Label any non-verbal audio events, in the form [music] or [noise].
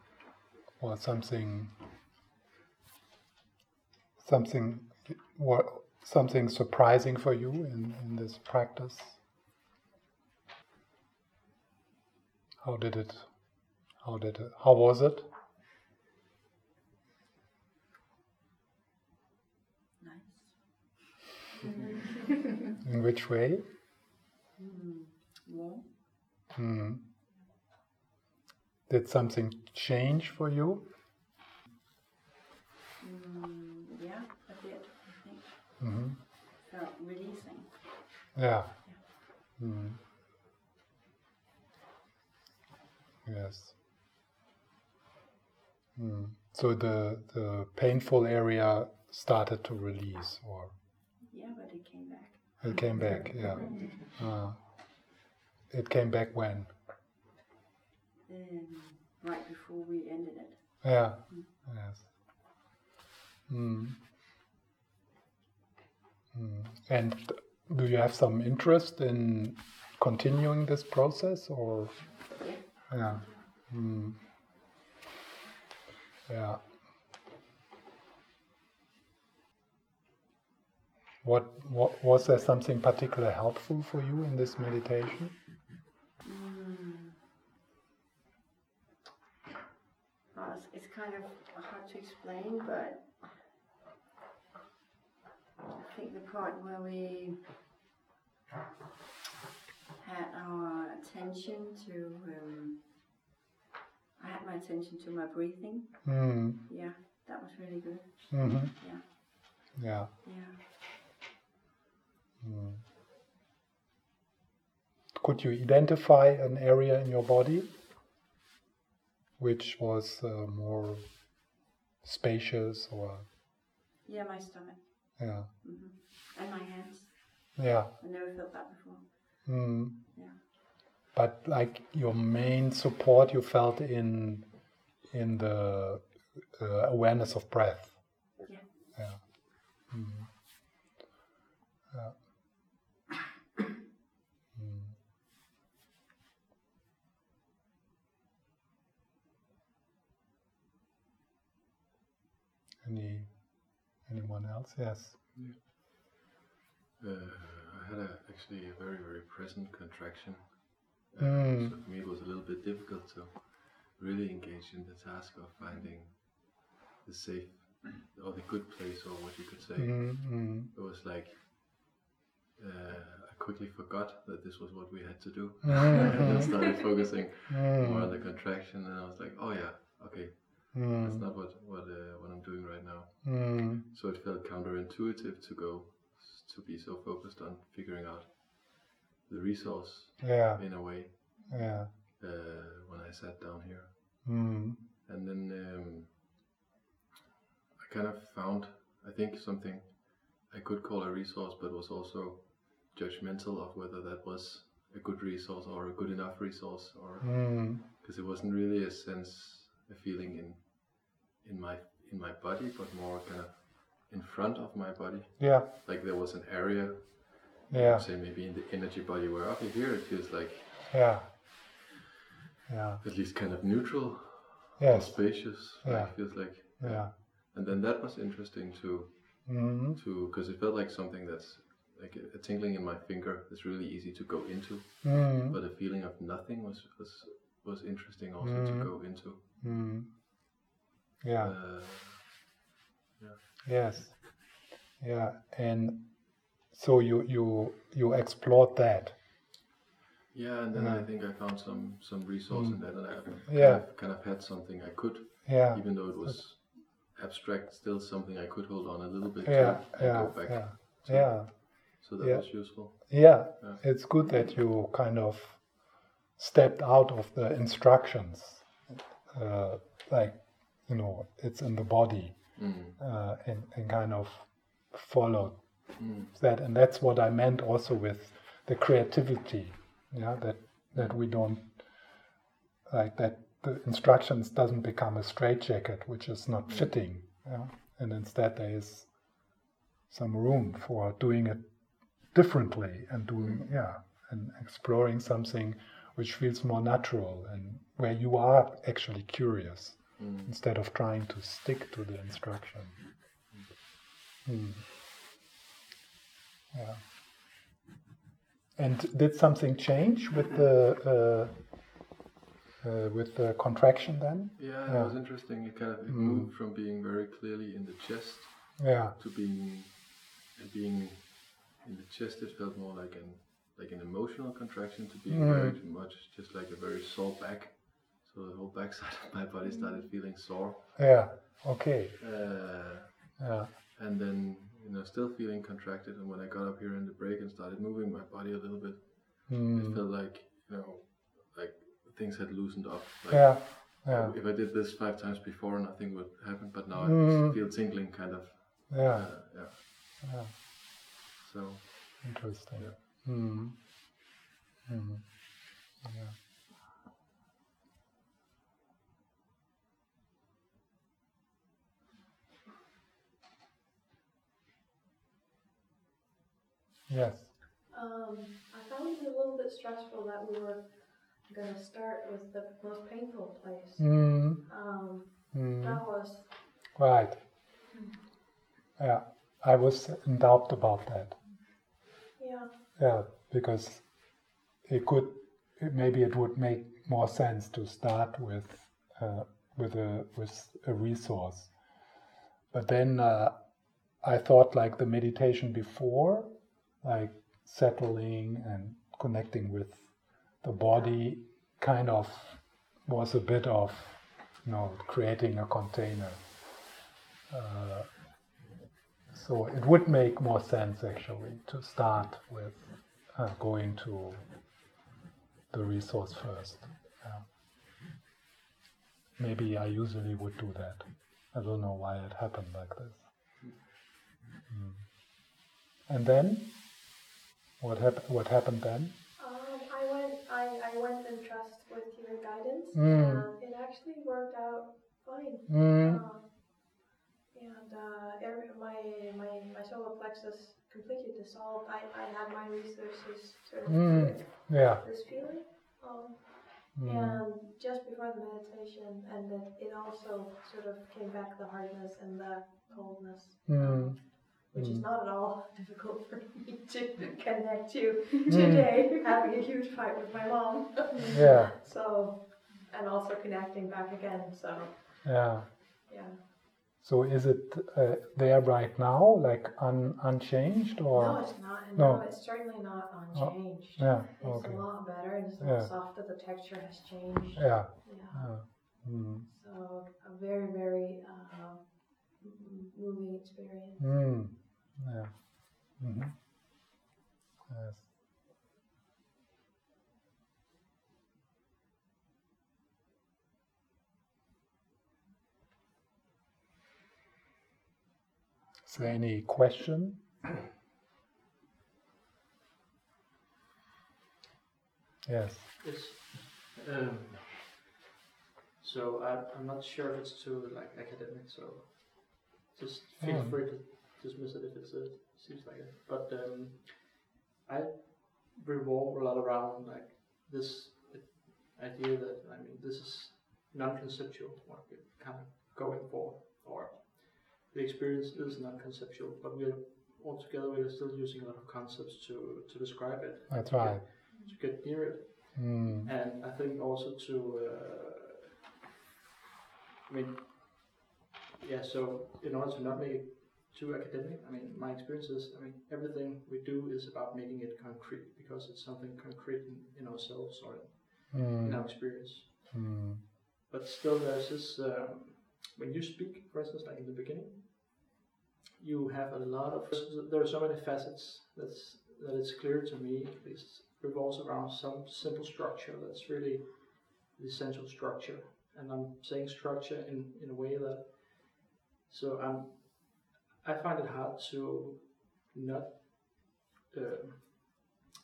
or something, something, what, something surprising for you in, in this practice? How did it? How did it? How was it? Nice. In which way? Mm. Hmm. Did something change for you? Mm, yeah, a bit, I think. hmm Felt releasing. Yeah. Mm. Yes. Mm. So the the painful area started to release, or Yeah, but it came back. it came back. [laughs] Yeah. Uh, it came back when? Um, right before we ended it. Yeah. Yes. Mm. Mm. And do you have some interest in continuing this process, or? Yeah. Yeah. Mm. Yeah. What, what was there something particularly helpful for you in this meditation? Mm. Well, it's, it's kind of hard to explain, but I think the part where we had our attention to, um, I had my attention to my breathing. Mm. Yeah, that was really good. hmm Yeah. Yeah. Yeah. Mm. Could you identify an area in your body which was uh, more spacious or Yeah, my stomach. yeah hmm And my hands. yeah I never felt that before. mm. Yeah. but like your main support you felt in in the uh, awareness of breath Yeah. yeah mm. Any anyone else yes Uh, I had a, actually a very, very present contraction. Uh, Mm. So for me, it was a little bit difficult to really engage in the task of finding the safe or the good place, or what you could say. mm, mm, It was like uh, I quickly forgot that this was what we had to do, Mm, and then started focusing more on the contraction. And I was like, "Oh yeah, okay, mm, that's not what what uh, what I'm doing right now." mm. So it felt counterintuitive to go to be so focused on figuring out the resource yeah in a way yeah uh, when I sat down here. mm, And then um, I kind of found, I think, something I could call a resource, but was also judgmental of whether that was a good resource or a good enough resource, or mm, because it wasn't really a sense, a feeling in in my in my body, but more kind of in front of my body. yeah. Like there was an area, yeah. Say maybe in the energy body, where okay, here it feels like yeah. Yeah. at least kind of neutral yes. spacious. Yeah. Like, feels like yeah. And then that was interesting to mm, to because it felt like something that's like a, a tingling in my finger is really easy to go into, mm, but a feeling of nothing was was was interesting also Mhm. to go into. Mm. yeah Uh, yes yeah and so you you you explored that yeah, and then I Mm. think I found some some resource in that, and I kind, Yeah. of, kind of had something I could, yeah even though it was abstract, still something I could hold on a little bit yeah yeah go back. yeah to. yeah So that Yeah. was useful. yeah Yeah. it's good that you kind of stepped out of the instructions uh, like you know it's in the body Mm. uh, and, and kind of follow Mm. that and that's what I meant also with the creativity yeah that that we don't like that the instructions doesn't become a straitjacket which is not fitting yeah? and instead there is some room for doing it differently and doing yeah and exploring something which feels more natural and where you are actually curious Mm. instead of trying to stick to the instruction. Hmm. Yeah. And did something change with the uh, uh, with the contraction then? Yeah, Yeah. it was interesting. It kind of it Mm. moved from being very clearly in the chest Yeah. to being being in the chest. It felt more like an like an emotional contraction to being Mm. very much just like a very sore back. So the whole backside of my body started feeling sore, Yeah. Okay. uh, Yeah. and then you know still feeling contracted. And when I got up here in the break and started moving my body a little bit, it Hmm. felt like you know like things had loosened up. Like, Yeah. Yeah. If I did this five times before, nothing would happen. But now Mm. I feel tingling, kind of. Yeah. Uh, yeah. Yeah. So Interesting. Yeah. Hmm. Hmm. Yeah. Yes. Um, I found it a little bit stressful that we were going to start with the most painful place. Hmm. Um, Hmm. that was, Right. Yeah. I was in doubt about that. yeah, Yeah, because it could it, maybe it would make more sense to start with uh, with a with a resource. But then uh, I thought like the meditation before, like settling and connecting with the body, kind of was a bit of you know creating a container. Uh, so it would make more sense actually to start with uh, going to the resource first. Yeah. Maybe I usually would do that. I don't know why it happened like this. Mm. And then, what happened? What happened then? um, I went, I, I went in trust with your guidance, Mm. and it actually worked out fine. Mm. Um, and uh, every, my, my, my solar plexus completely dissolved. I, I had my resources sort of Mm. Yeah. this feeling. Um, Mm. And just before the meditation and ended, it also sort of came back the hardness and the coldness, Mm. Which is Mm. not at all [laughs] difficult for me to connect to today, having a huge fight with my mom. Yeah. So, and also connecting back again. So, Yeah. yeah. So is it uh, there right now, like un- unchanged, or? no, it's not. No, No. it's certainly not Oh, unchanged. yeah, It's okay. a lot better. It's a Yeah. lot softer. The texture has changed. Yeah. Yeah. yeah. Mm. So, a very, very uh, moving experience. Mm. Yeah. hmm Yes. Is there any question? yes. Yes. Um, so I, I'm not sure if it's too like academic. So just feel Mm. free to dismiss it if it's a, seems like it. But um, I revolve a lot around like this idea that I mean this is non-conceptual what we're kind of going for, or the experience is non-conceptual, but we're altogether we're still using a lot of concepts to to describe it, That's right. to get near it. Mm. And I think also to, uh, I mean, yeah, so in order to not make it too academic, I mean, my experience is, I mean, everything we do is about making it concrete because it's something concrete in, in ourselves or in Mm. our experience. Mm. But still, there's this, um, when you speak, for instance, like in the beginning, you have a lot of, there are so many facets that's, that it's clear to me, at least, revolves around some simple structure that's really the essential structure. And I'm saying structure in, in a way that, so I'm, I find it hard to not um